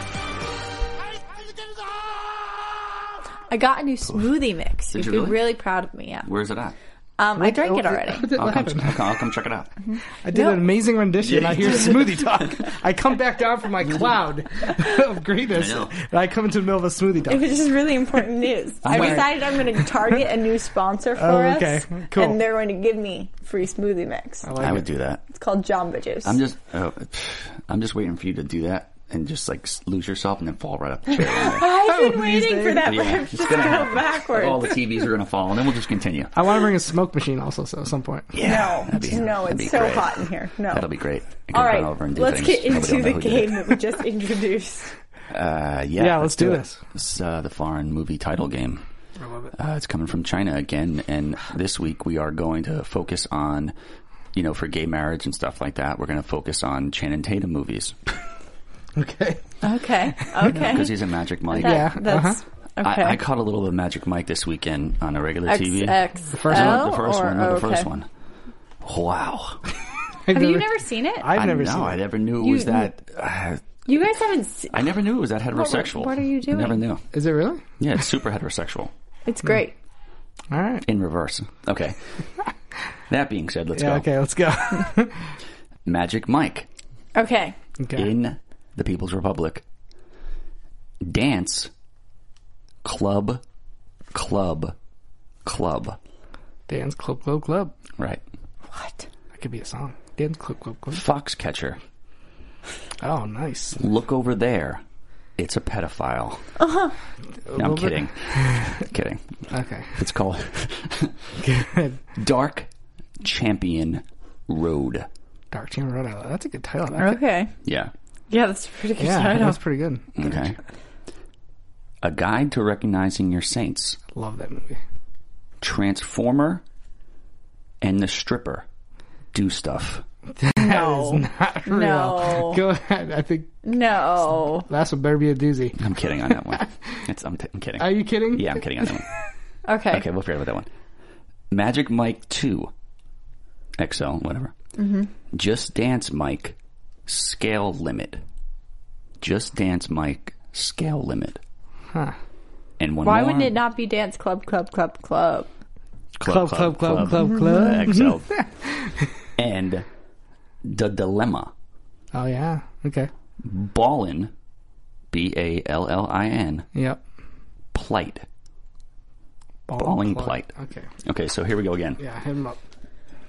I got a new smoothie mix. You'd Did you be really? really proud of me. Yeah, Where's it at? um, I drank it already. What, did- I'll what come, happened? I'll come- I'll come check it out. I did No. an amazing rendition. I hear smoothie talk. I come back down from my cloud of greatness, I know. and I come into the middle of a smoothie It talk. was just really important news. I Right. decided I'm going to target a new sponsor for Oh, okay. us, Cool. and they're going to give me free smoothie mix. like I it. would do that. It's called Jamba Juice. I'm just, oh, I'm just waiting for you to do that and just like s- lose yourself and then fall right up the chair. I've been these waiting for days. that Oh, Yeah, rip it's to go gonna happen. backwards. All the TVs are gonna fall, and then we'll just continue. I want to bring a smoke machine also, so at some point. Yeah, no, that'd be- no, that'd be it's so great. hot in here. No. That'll be great. I can All run over right, and do let's things. get Nobody into will know the who did game that we just introduced. it. Uh, yeah, Yeah, let's do it. this. It's uh, the foreign movie title game. I love it. Uh, it's coming from China again, and this week we are going to focus on, you know, for gay marriage and stuff like that. We're going to focus on Channing Tatum movies Okay. Okay, okay. because he's a Magic Mike. Yeah, That's okay. uh-huh. I, I caught a little of Magic Mike this weekend on a regular TV. XX. The first the first Oh, or, one, no, the okay. first one. Wow! Have you never seen it? I've I never know. seen I it. never knew it You- was that. Uh, you guys haven't. Se- I never knew it was that heterosexual. what are you doing? Never knew. Is it really? Yeah, it's super heterosexual. it's great. All right. In reverse. Okay. that being said, let's Yeah, go. okay, let's go. Magic Mike Okay, okay. in the People's Republic. Dance. Club. Club. Club. Dance Club Club Club. Right. what? That could be a song. Dance Club Club Club. Foxcatcher. Oh, nice. Look over there. It's a pedophile. Uh-huh. No, I'm little bit- kidding. kidding. Okay. It's called Good. Dark Champion Road. Dark Chamber Road Island. That's a good title. That could- Okay, Yeah. yeah, that's a pretty good yeah, title. that's pretty good. Okay. A Guide to Recognizing Your Saints. Love that movie. Transformer and the stripper do stuff. No, Not real. No. Go ahead. I think no. last one better be a doozy. I'm kidding on that one. It's, I'm, t- I'm kidding. Are you kidding? yeah, I'm kidding on that one. Okay. Okay, we'll forget about that one. Magic Mike 2. XO, whatever. Mm-hmm. Just Dance Mike Scale Limit. Just Dance Mike Scale Limit. Huh. And one Why more. would it not be Dance Club Club Club Club? Club, club, club, club, club. XO. and The Dilemma. Oh, yeah. Okay. Ballin, B A L L I N, Yep. plight. Ball Balling plug. plight. Okay. Okay, so here we go again. Yeah, hit him up.